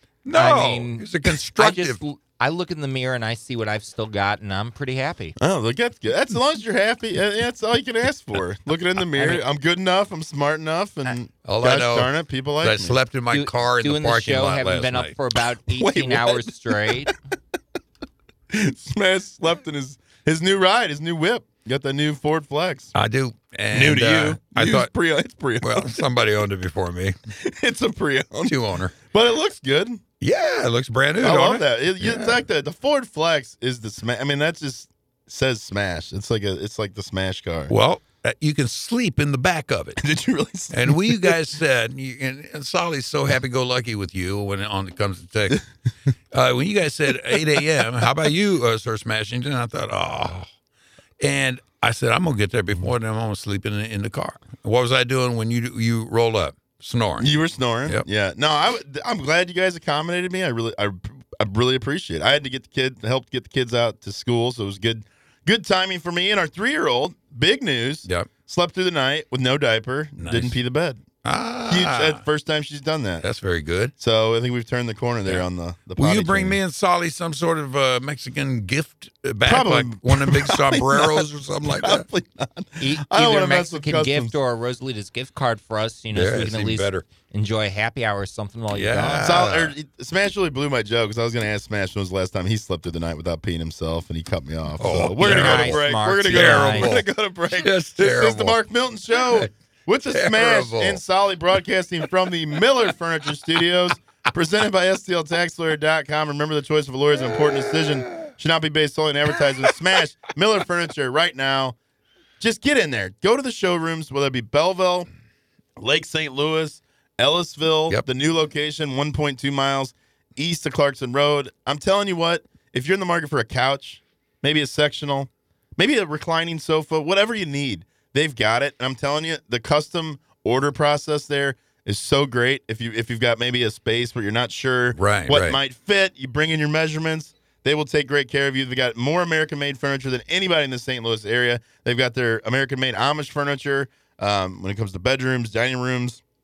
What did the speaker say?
No, I mean, it's a I constructive. just I look in the mirror and I see what I've still got, and I'm pretty happy. Oh, look, that's good. That's as long as you're happy. uh, That's all you can ask for. Looking in the mirror, I'm good enough. I'm smart enough, and All I gosh know darn it, people like I me. slept in my Do- car in the doing parking show, lot haven't last been night. up for about Wait, 18 what? hours straight. Smash slept in his his new ride, his new whip. Got the new Ford Flex. I do. And, new to uh, you. I Used thought. pre. It's pre. Well, somebody owned it before me. it's a pre-owned. Two owner. But it looks good. Yeah, it looks brand new. I don't love it? that. It, Yeah. It's like the the Ford Flex is the smash. I mean, that just says smash. It's like a it's like the smash car. Well, uh, you can sleep in the back of it. Did you really? Say And we, you guys said, you- and, and Solly's so happy-go-lucky with you when it on it comes to Texas. Uh, when you guys said 8 a.m., how about you, uh, Sir Smashington? I thought, oh. And I said, I'm gonna get there before then. I'm gonna sleep in the, in the car. What was I doing when you you rolled up, snoring? you were snoring. Yep. Yeah. No, I, am glad you guys accommodated me. I really I, I really appreciate. it. I had to get the kid help get the kids out to school, so it was good good timing for me and our three year old. Big news. Yep. Slept through the night with no diaper. Nice. Didn't pee the bed. Ah, Huge. uh, first time she's done that. that's very good. So I think we've turned the corner there on the the. Will you potty bring training. me and Solly some sort of uh, Mexican gift uh, back, Probably- like one of them big probably sombreros or something like that? Probably not. E- I don't either wanna a mess with Mexican gift customs. or a Rosalita's gift card for us, you know, Yeah, so we it's can at even least better. enjoy a happy hour or something while you're Yeah. gone. Sol- or, er, Smash really blew my joke because I was going to ask Smash when was the last time he slept through the night without peeing himself, and he cut me off. Oh, so we're going to go nice, to break. Mark, we're going to go. terrible. We're going to go to break. Just this is terrible. the Mark Milton Show with the Smash Terrible. and Solly broadcasting from the Miller Furniture Studios, presented by STLTaxLawyer.com. Remember, the choice of a lawyer is an important decision. Should not be based solely on advertisements. Smash Miller Furniture right now. Just get in there. Go to the showrooms, whether it be Belleville, Lake St. Louis, Ellisville, Yep. the new location, 1.2 miles east of Clarkson Road. I'm telling you what, if you're in the market for a couch, maybe a sectional, maybe a reclining sofa, whatever you need, they've got it. And I'm telling you, the custom order process there is so great. If you if you've got maybe a space where you're not sure Right, what right. might fit, you bring in your measurements. They will take great care of you. They've got more American made furniture than anybody in the St. Louis area. They've got their American made Amish furniture um, when it comes to bedrooms, dining rooms,